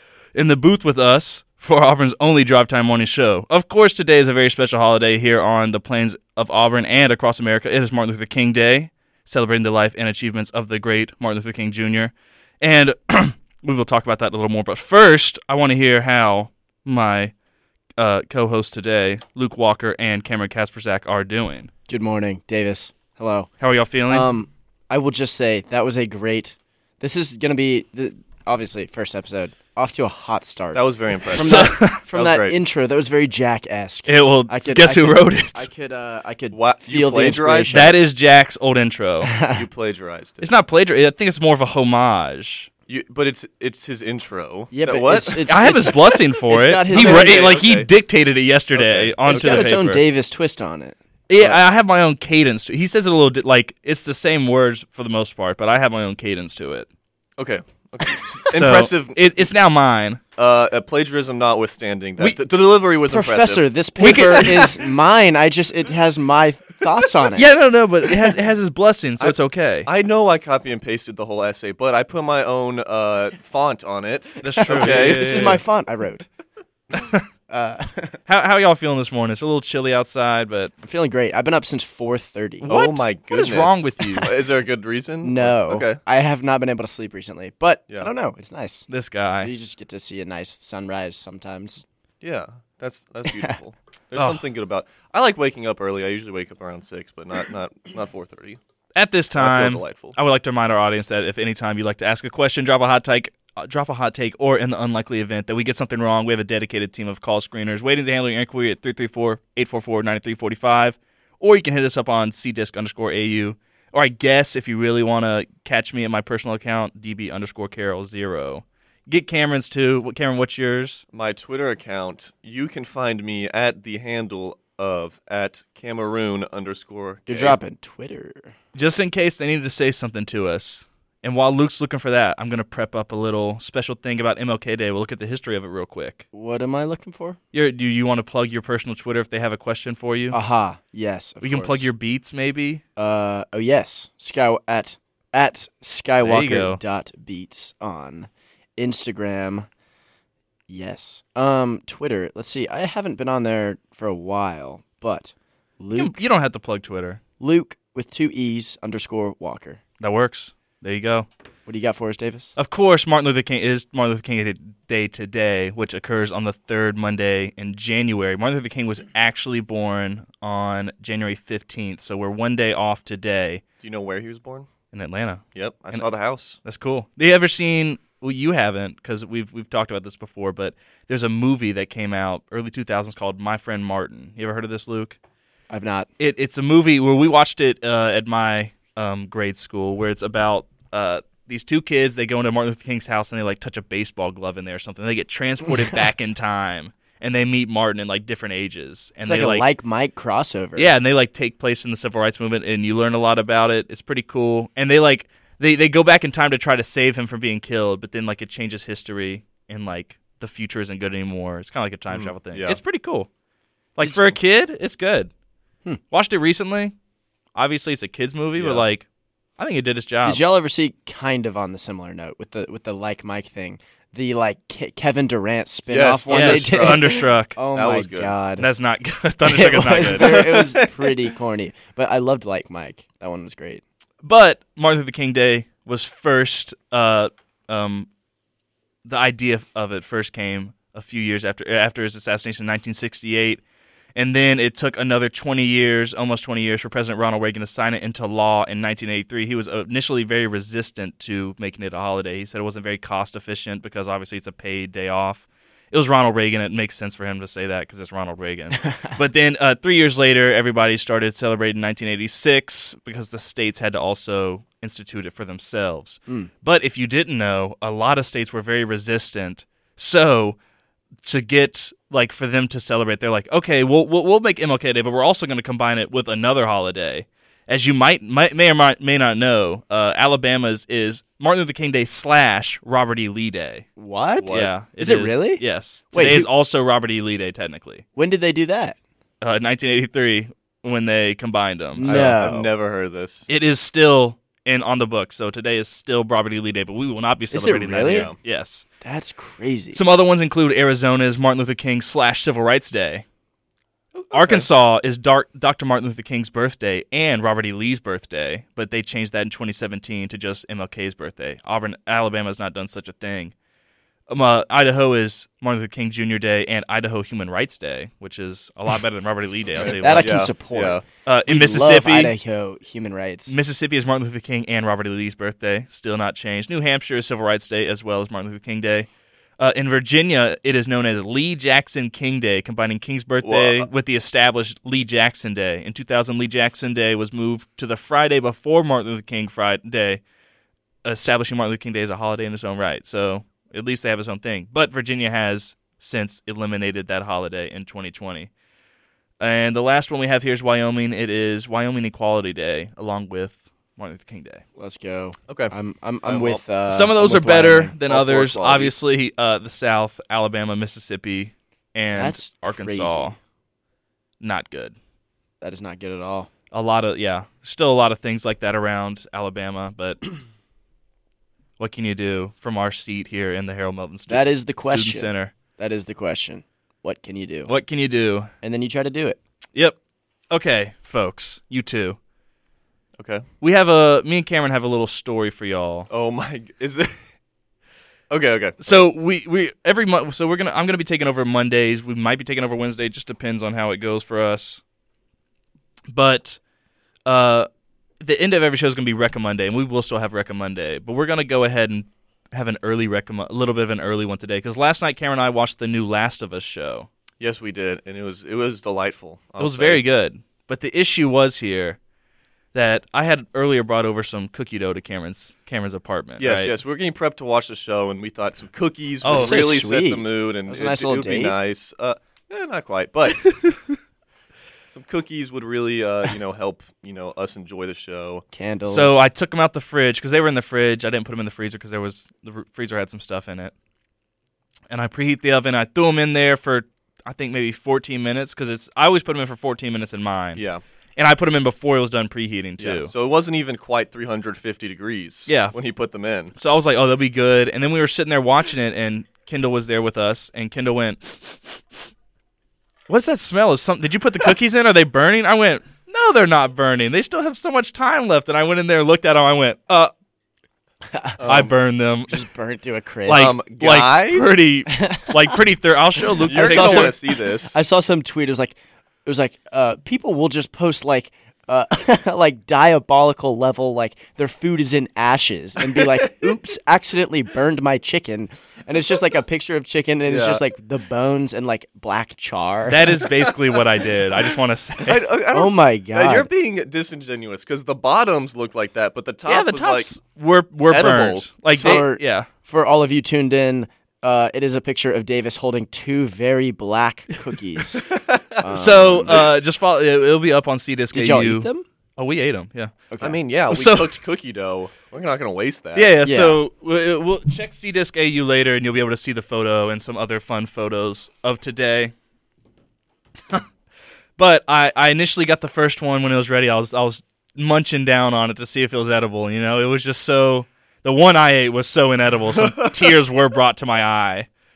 in the booth with us for Auburn's only drive time morning show. Of course, today is a very special holiday here on the plains of Auburn and across America. It is Martin Luther King Day, celebrating the life and achievements of the great Martin Luther King Jr. And we will talk about that a little more. But first, I want to hear how my uh, co hosts today, Luke Walker and Cameron Kasperzak, are doing. Good morning, Davis. Hello. How are y'all feeling? Um, I will just say that was a great. This is gonna be the, obviously first episode off to a hot start. That was very impressive. from that, from that that, was great. intro. That was very Jack esque. it will guess who wrote it. I could. Uh, I could What? You feel the plagiarized inspiration. that is Jack's old intro. you plagiarized it. it's not plagiarism. I think it's more of a homage. You, but it's it's his intro. Yeah, That- but what? it's- it's- I have his blessing for it's it. not his he own ra- day, like he okay. dictated it yesterday Okay. onto it's got the its paper. own Davis twist on it. Yeah, I I have my own cadence. To He says it a little di- like it's the same words for the most part, but I have my own cadence to it. okay. okay. So, impressive. It, it's now mine. uh, uh, plagiarism notwithstanding, that We- the, the delivery was Professor, impressive. this paper is mine. I just it has my thoughts on it. Yeah, no, no, but it has it has his blessing, so it's okay. I know I copy and pasted the whole essay, but I put my own uh, font on it. That's true. Okay. Yeah, This yeah, is yeah. my font I wrote. How how y'all feeling this morning? It's a little chilly outside, but I'm feeling great. I've been up since 4:30. Oh What? my What is goodness! wrong with you? is there a good reason? No, Okay. I have not been able to sleep recently, but Yeah. I don't know. It's nice. this guy. You just get to see a nice sunrise sometimes. Yeah. That's that's beautiful. There's Ugh. something good about. I like waking up early. I usually wake up around six, but not not not four thirty. At this time, delightful. I would like to remind our audience that if any time you'd like to ask a question, drop a hot take, uh, drop a hot take, or in the unlikely event that we get something wrong, we have a dedicated team of call screeners waiting to handle your inquiry at 334-844-9345. Or you can hit us up on cdisc underscore au. Or I guess if you really want to catch me at my personal account, db underscore carol zero. Get Cameron's too. What Cameron, what's yours? my Twitter account, you can find me at the handle of at Cameroon underscore. You're K. dropping Twitter. Just in case they needed to say something to us. And while Luke's looking for that, I'm going to prep up a little special thing about MLK Day. We'll look at the history of it real quick. What am I looking for? Your, do you want to plug your personal Twitter if they have a question for you? Aha, yes. of we can plug course. your beats, maybe. Uh oh yes. Sky at at go. skywalker dot beats on Instagram. Yes. Um Twitter. Let's see. I haven't been on there for a while, but You, Luke can- you don't have to plug Twitter. Luke with two E's underscore Walker. That works. There you go. What do you got for us, Davis? Of course, Martin Luther King is Martin Luther King Day today, which occurs on the third Monday in January. Martin Luther King was actually born on January 15th, so we're one day off today Do you know where he was born? in Atlanta. Yep, I And- saw the house. That's cool. They ever seen? Well, you haven't because we've we've talked about this before. But there's a movie that came out early 2000s called My Friend Martin. You ever heard of this, Luke? I've not. it, it's a movie where we watched it uh, at my um, grade school where it's about uh, these two kids they go into martin luther king's house and they like touch a baseball glove in there or something they get transported back in time and they meet martin in like different ages and It's they like a like, Mike crossover. yeah, and they like take place in the civil rights movement, and you learn a lot about it. It's pretty cool. And they like they they go back in time to try to save him from being killed, but then like it changes history, and like the future isn't good anymore. It's kind of like a time Hmm. Mm, travel thing. yeah. It's pretty cool. Like for a kid, it's good. Hmm. Watched it recently. Obviously, it's a kids movie, Yeah. but like I think it did its job. Did y'all ever see kind of on the similar note with the with the like Mike thing, the like Ke- Kevin Durant spinoff Yes, one yes, they did? Thunderstruck. oh That my was good. god, That's not good. Thunderstruck is not was good. very- it was pretty corny, but I loved like Mike. That one was great. But Martin Luther King Day was first. Uh, um, the idea of it first came a few years after after his assassination in 1968, And then it took another 20 years, almost 20 years, for President Ronald Reagan to sign it into law in 1983. He was initially very resistant to making it a holiday. He said it wasn't very cost efficient because obviously it's a paid day off. It was Ronald Reagan. It makes sense for him to say that because it's Ronald Reagan. but then uh, three years later, everybody started celebrating 1986 because the states had to also institute it for themselves. But if you didn't know, a lot of states were very resistant. So to get like for them to celebrate, they're like, okay, we'll we'll, we'll make MLK Day, but we're also going to combine it with another holiday. As you might, might may or might, may not know, uh, Alabama's is Martin Luther King Day slash Robert E. Lee Day. What? Yeah, Is it really? Yes. Wait, Today who- is also Robert E. Lee Day technically. When did they do that? Uh, 1983 when they combined them. I So don't- No. I've never heard this. it is still in on the book. So today is still Robert E. Lee Day, but we will not be it celebrating really? that. Day. Yes. That's crazy. Some other ones include Arizona's Martin Luther King slash Civil Rights Day. Arkansas is Dark, Dr. Martin Luther King's birthday and Robert E. Lee's birthday, but they changed that in 2017 to just MLK's birthday. Auburn, Alabama has not done such a thing. Um, uh, Idaho is Martin Luther King Jr. Day and Idaho Human Rights Day, which is a lot better than Robert E. Lee Day. I'll tell you that I what. can Yeah, support. yeah. Uh, in We Mississippi, love Idaho human rights. Mississippi is Martin Luther King and Robert E. Lee's birthday, still not changed. New Hampshire is Civil Rights Day as well as Martin Luther King Day. Uh, in Virginia, it is known as Lee Jackson King Day, combining King's birthday Wha- with the established Lee Jackson Day. In 2000, Lee Jackson Day was moved to the Friday before Martin Luther King Friday, establishing Martin Luther King Day as a holiday in its own right. So at least they have its own thing. But Virginia has since eliminated that holiday in 2020. And the last one we have here is Wyoming. It is Wyoming Equality Day, along with Martin Luther King Day. Let's go. Okay. I'm I'm, I'm I'm with uh, Some of those I'm are with better Wyoming. than All for others. equality. Obviously, uh, the South, Alabama, Mississippi, and That's Arkansas. crazy. Not good. That is not good at all. A lot of yeah, still a lot of things like that around Alabama, but what can you do from our seat here in the Harold Melvin Stu- That is the Student question. Center? That is the question. What can you do? What can you do? And then you try to do it. Yep. Okay, folks, you too. Okay. We have a me and Cameron have a little story for y'all. Oh my. g- Is it? okay. Okay. So we we every month. So we're gonna I'm gonna be taking over Mondays. We might be taking over Wednesday. Just depends on how it goes for us. But uh, the end of every show is gonna be Recommend Monday, and we will still have Recommend Monday. But we're gonna go ahead and have an early recommend, a little bit of an early one today, because last night Cameron and I watched the new Last of Us show. Yes, we did, and it was it was delightful. It was honestly. very good. But the issue was here that I had earlier brought over some cookie dough to Cameron's Cameron's apartment. Yes, right? yes. We were getting prepped to watch the show, and we thought some cookies Oh, would so really set the sweet. mood, and That was it, a nice it little would be date. nice. Uh, eh, not quite, but some cookies would really, uh, you know, help you know us enjoy the show. Candles. So I took them out the fridge because they were in the fridge. I didn't put them in the freezer because there was the r- freezer had some stuff in it. And I preheat the oven. I threw them in there for I think maybe 14 minutes because it's I always put them in for 14 minutes in mine. Yeah, And I put them in before it was done preheating too. yeah. So it wasn't even quite 350 degrees. Yeah. when he put them in. So I was like, oh, that'll be good. And then we were sitting there watching it, and Kendall was there with us, and Kendall went, "What's that smell? Is some? Did you put the cookies in? Are they burning?" I went, "No, they're not burning. They still have so much time left." And I went in there, looked at them, I went, "Uh." I burned them. Um, just burnt to a crisp. like, Um, like guys? pretty, like pretty thorough. I'll show Luke. You're I gonna saw want to some- see this. I saw some tweet. It was like, it was like, uh, people will just post like, uh, like diabolical level, like their food is in ashes, and be like, "Oops, accidentally burned my chicken," and it's just like a picture of chicken, and it's Yeah. just like the bones and like black char. that is basically what I did. I just want to say. I, I- I don't- oh my uh, god! you're being disingenuous because the bottoms look like that, but the top yeah, the was tops were were edible. burned. Like they- For- yeah, For all of you tuned in, uh, it is a picture of Davis holding two very black cookies. so uh, just follow. It, will be up on CDisc. um, Did y'all eat them? Oh, we ate them. Yeah. like. I mean, yeah, we So- cooked cookie dough. We're not gonna waste that. Yeah, yeah, So we'll, we'll check CDisc AU later, and you'll be able to see the photo and some other fun photos of today. but I, I initially got the first one when it was ready. I was I was munching down on it to see if it was edible. You know, it was just so. The one I ate was so inedible. Some tears were brought to my eye.